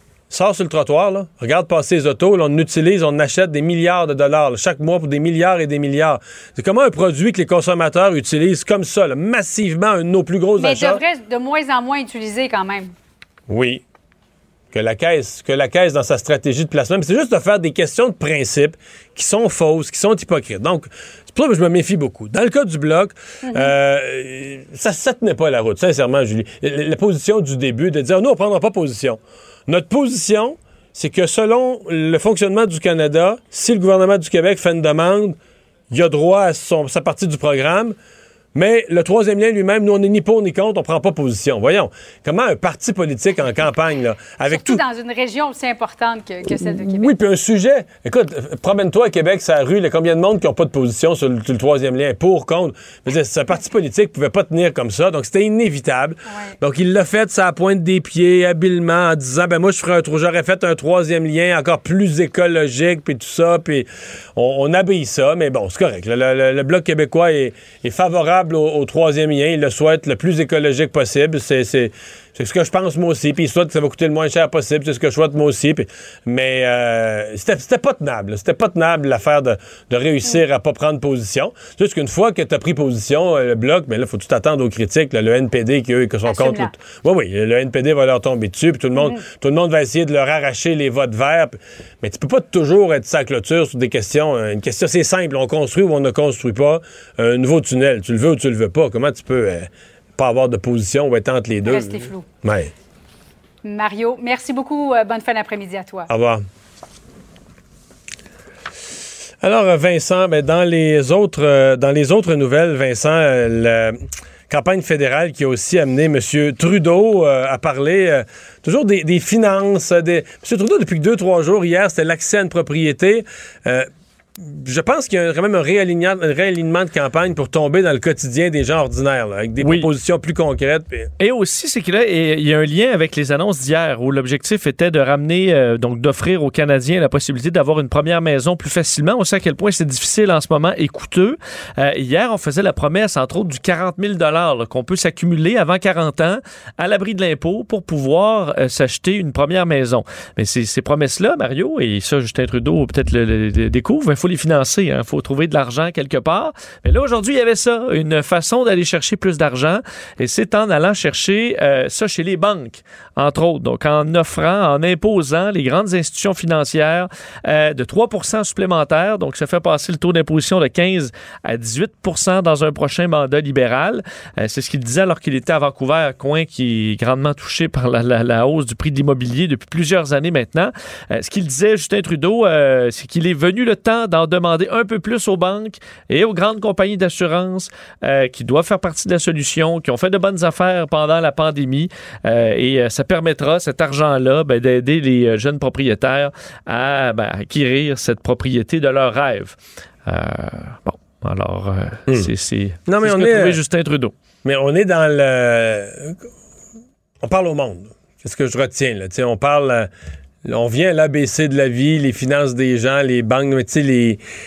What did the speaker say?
sors sur le trottoir, là, regarde passer les autos, on utilise, on achète des milliards de dollars chaque mois pour des milliards et des milliards. C'est comment un produit que les consommateurs utilisent comme ça, massivement, un de nos plus gros achats? Mais devrait de moins en moins utiliser quand même. Oui. Que la caisse, que la caisse dans sa stratégie de placement, c'est juste de faire des questions de principe qui sont fausses, qui sont hypocrites. Donc, c'est pour ça que je me méfie beaucoup. Dans le cas du bloc, mhm. euh, ça ne tenait pas la route, sincèrement, Julie. La, position du début de dire, nous, on ne prendra pas position. Notre position, c'est que selon le fonctionnement du Canada, si le gouvernement du Québec fait une demande, il a droit à sa partie du programme. Mais le troisième lien lui-même, nous, on n'est ni pour ni contre, on prend pas position. Voyons, comment un parti politique en campagne, là, avec Surtout dans une région aussi importante que, celle de Québec. Oui, puis un sujet. Écoute, promène-toi à Québec, la rue, il y a combien de monde qui n'ont pas de position sur le, troisième lien, pour, contre? Ce parti politique pouvait pas tenir comme ça, donc c'était inévitable. Donc il l'a fait, ça pointe des pieds, habilement, en disant, ben moi, je ferais un, j'aurais fait un troisième lien encore plus écologique, puis tout ça, puis on, on ça, mais bon, c'est correct. Le, Bloc québécois est favorable au, troisième lien. Il le souhaite le plus écologique possible. Ce que je pense moi aussi. Puis que ça va coûter le moins cher possible. C'est ce que je souhaite moi aussi. mais euh, c'était pas tenable. C'était pas tenable l'affaire de, réussir à pas prendre position. Juste qu'une fois que tu as pris position, euh, le bloc, mais là, faut tout attendre aux critiques. le NPD qui, eux, que sont contre. Oui, oui, le NPD va leur tomber dessus. Puis tout le monde, mm-hmm. tout le monde va essayer de leur arracher les votes verts. Mais tu peux pas toujours être sa clôture sur des questions. Euh, une question, c'est simple. On construit ou on ne construit pas un nouveau tunnel. Tu le veux ou tu le veux pas. Comment tu peux euh, pas avoir de position ou être entre les deux? Rester flou. Ouais. Mario, merci beaucoup. Euh, bonne fin d'après-midi à toi. Au revoir. Alors, Vincent, ben, dans, les autres, dans les autres nouvelles, Vincent, la campagne fédérale qui a aussi amené M. Trudeau à parler toujours des, finances. Des... M. Trudeau, depuis deux, trois jours, hier, c'était l'accès à une propriété je pense qu'il y a quand même un réalignement, de campagne pour tomber dans le quotidien des gens ordinaires, avec des propositions plus concrètes. Et aussi, c'est qu'il y a un lien avec les annonces d'hier, où l'objectif était de ramener, euh, donc d'offrir aux Canadiens la possibilité d'avoir une première maison plus facilement. On sait à quel point c'est difficile en ce moment et coûteux. Euh, hier, on faisait la promesse, entre autres, du 40 000 qu'on peut s'accumuler avant 40 ans à l'abri de l'impôt pour pouvoir euh, s'acheter une première maison. Mais ces, ces promesses-là, Mario, et ça, Justin Trudeau peut-être le, découvre, il faut les financer. Il hein. faut trouver de l'argent quelque part. Mais là, aujourd'hui, il y avait ça, une façon d'aller chercher plus d'argent. Et c'est en allant chercher euh, ça chez les banques, entre autres. Donc, en offrant, en imposant les grandes institutions financières euh, de 3 supplémentaires. Donc, ça fait passer le taux d'imposition de 15 à 18% dans un prochain mandat libéral. Euh, c'est ce qu'il disait alors qu'il était à Vancouver, coin qui est grandement touché par la, hausse du prix de l'immobilier depuis plusieurs années maintenant. ce qu'il disait, Justin Trudeau, c'est qu'il est venu le temps d'en demander un peu plus aux banques et aux grandes compagnies d'assurance euh, qui doivent faire partie de la solution, qui ont fait de bonnes affaires pendant la pandémie. Euh, et euh, ça permettra, cet argent-là, ben, d'aider les jeunes propriétaires à ben, acquérir cette propriété de leur rêve. bon, alors, hmm. c'est non, mais on est, Justin Trudeau. Mais on est dans le... On parle au monde. C'est ce que je retiens. Là. on parle on vient à l'ABC de la vie, les finances des gens, les banques, tu sais, les